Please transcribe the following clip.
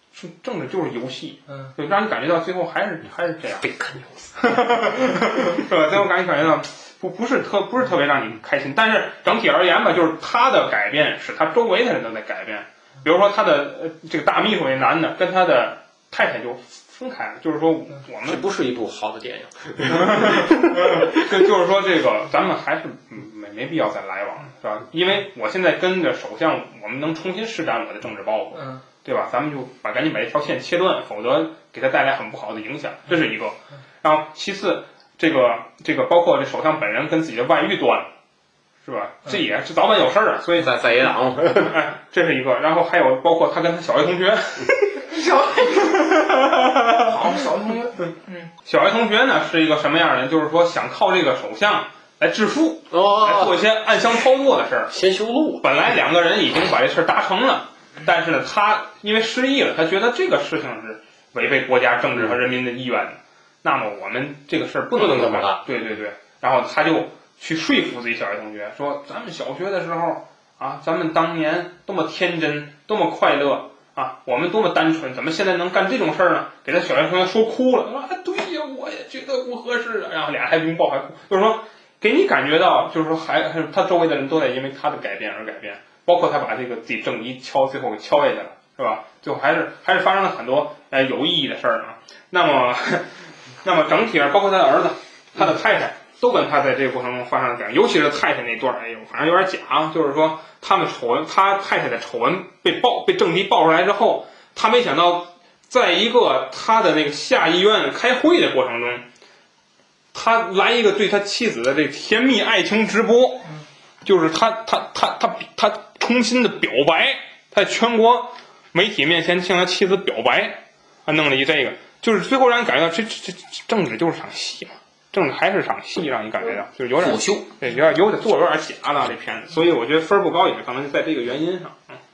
是政治就是游戏，嗯，就让你感觉到最后还是还是这样，被哎看见是吧？最后感觉感觉到。不不是特不是特别让你开心，但是整体而言吧，就是他的改变使他周围的人都在改变。比如说他的呃这个大秘书那男的跟他的太太就分开了，就是说我们这不是一部好的电影，就就是说，这个咱们还是嗯没没必要再来往了，是吧？因为我现在跟着首相，我们能重新施展我的政治抱负， 嗯，对吧？咱们就把赶紧把这条线切断，否则给他带来很不好的影响，这是一个。然后其次，这个这个包括这首相本人跟自己的外遇断，是吧？这也是早晚有事儿啊，所以在在野党，哎，这是一个。然后还有包括他跟他小学同学，小好小同学，小学同学呢是一个什么样的人？就是说想靠这个首相来致富，来哦，做一些暗箱操作的事儿。先修路，本来两个人已经把这事儿达成了，但是呢，他因为失忆了，他觉得这个事情是违背国家政治和人民的意愿的。那么我们这个事儿不能不能这么干干。对对对，然后他就去说服自己小学同学说：“咱们小学的时候啊，咱们当年多么天真，多么快乐啊，我们多么单纯，怎么现在能干这种事儿呢？”给他小学同学说哭了，他说：“啊，对呀，我也觉得不合适啊。”然后俩人还拥抱还哭，就是说给你感觉到，就是说还还是他周围的人都在因为他的改变而改变，包括他把这个自己正一敲，最后给敲下去了，是吧？最后还是还是发生了很多呃有意义的事儿啊。那么，那么整体上包括他的儿子、他的太太都跟他在这个过程中发生了改变，尤其是太太那段儿，哎呦，反正有点假啊，就是说他们丑闻，他太太的丑闻被爆被政敌爆出来之后，他没想到在一个他的那个下议院开会的过程中。他来一个对他妻子的这甜蜜爱情直播，就是他他他他他重新的表白，他在全国媒体面前向他妻子表白，啊，弄了一这个，就是最后让你感觉到这这这这政治就是场戏嘛，政治还是场戏，让你感觉到就是有点作秀，对，有点有点做得有点假了这片子，所以我觉得分儿不高也是可能在这个原因上。嗯